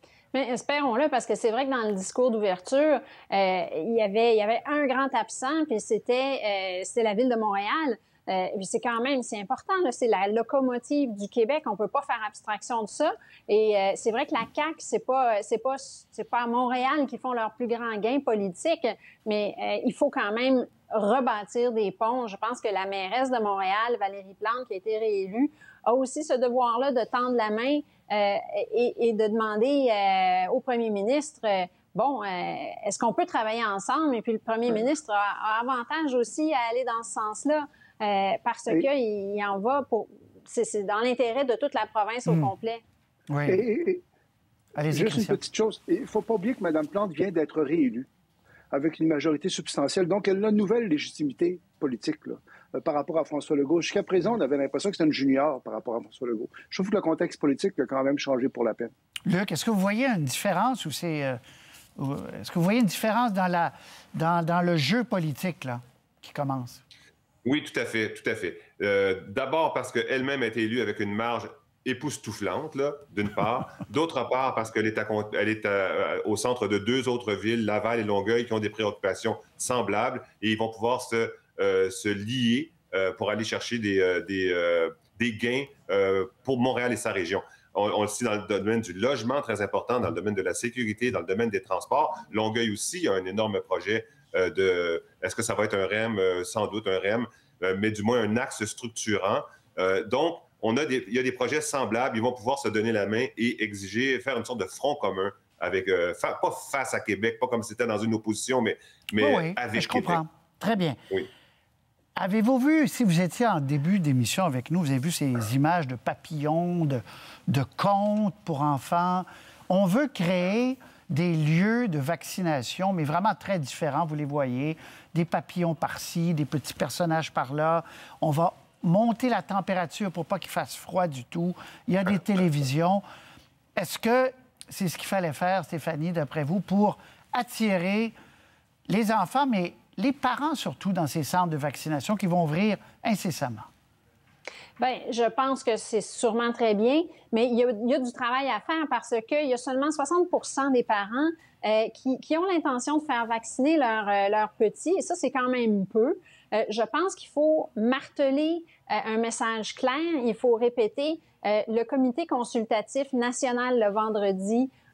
Mais espérons-le, parce que c'est vrai que dans le discours d'ouverture, euh, il, y avait, il y avait un grand absent, puis c'était euh, la ville de Montréal. Euh, c'est quand même, c'est important, c'est la locomotive du Québec. On peut pas faire abstraction de ça. Et euh, c'est vrai que la CAQ, c'est pas, c'est pas, c'est pas à Montréal qu'ils font leur plus grand gain politique, mais euh, il faut quand même rebâtir des ponts. Je pense que la mairesse de Montréal, Valérie Plante, qui a été réélue, a aussi ce devoir-là de tendre la main euh, et, et, de demander euh, au premier ministre bon, est-ce qu'on peut travailler ensemble? Et puis le premier ministre a, a, avantage aussi à aller dans ce sens-là. Euh, parce oui. qu'il en va pour. C'est dans l'intérêt de toute la province au mmh. complet. Oui. Et, et, Allez juste Christian. une petite chose. Il ne faut pas oublier que Mme Plante vient d'être réélue avec une majorité substantielle. Donc, elle a une nouvelle légitimité politique là, euh, par rapport à François Legault. Jusqu'à présent, on avait l'impression que c'était une junior par rapport à François Legault. Je trouve que le contexte politique a quand même changé pour la peine. Luc, est-ce que vous voyez une différence ou c'est. Euh, est-ce que vous voyez une différence dans, la, dans, dans le jeu politique là, qui commence? Oui, tout à fait, tout à fait. Euh, D'abord parce qu'elle-même a été élue avec une marge époustouflante, d'une part. D'autre part, parce qu'elle est, à, elle est à, au centre de deux autres villes, Laval et Longueuil, qui ont des préoccupations semblables et ils vont pouvoir se, euh, se lier euh, pour aller chercher des, euh, des, euh, des gains euh, pour Montréal et sa région. On, on, le sait dans le domaine du logement, très important, dans le domaine de la sécurité, dans le domaine des transports. Longueuil aussi a un énorme projet euh, de est-ce que ça va être un REM, euh, sans doute un REM, euh, mais du moins un axe structurant. donc, on a des, il y a des projets semblables, ils vont pouvoir se donner la main et exiger, faire une sorte de front commun avec, fa pas face à Québec, pas comme si c'était dans une opposition, mais, mais oui, oui, avec je comprends. Très bien. Oui. Avez-vous vu, si vous étiez en début d'émission avec nous, vous avez vu ces images de papillons, de, de contes pour enfants? On veut créer des lieux de vaccination, mais vraiment très différents, vous les voyez. Des papillons par-ci, des petits personnages par-là. On va monter la température pour pas qu'il fasse froid du tout. Il y a des télévisions. Est-ce que c'est ce qu'il fallait faire, Stéphanie, d'après vous, pour attirer les enfants, mais les parents surtout dans ces centres de vaccination qui vont ouvrir incessamment? Bien, je pense que c'est sûrement très bien, mais il y, a, du travail à faire parce qu'il y a seulement 60 des parents euh, qui, ont l'intention de faire vacciner leurs leur euh, petits, et ça, c'est quand même peu. Euh, je pense qu'il faut marteler un message clair, il faut répéter. Le comité consultatif national le vendredi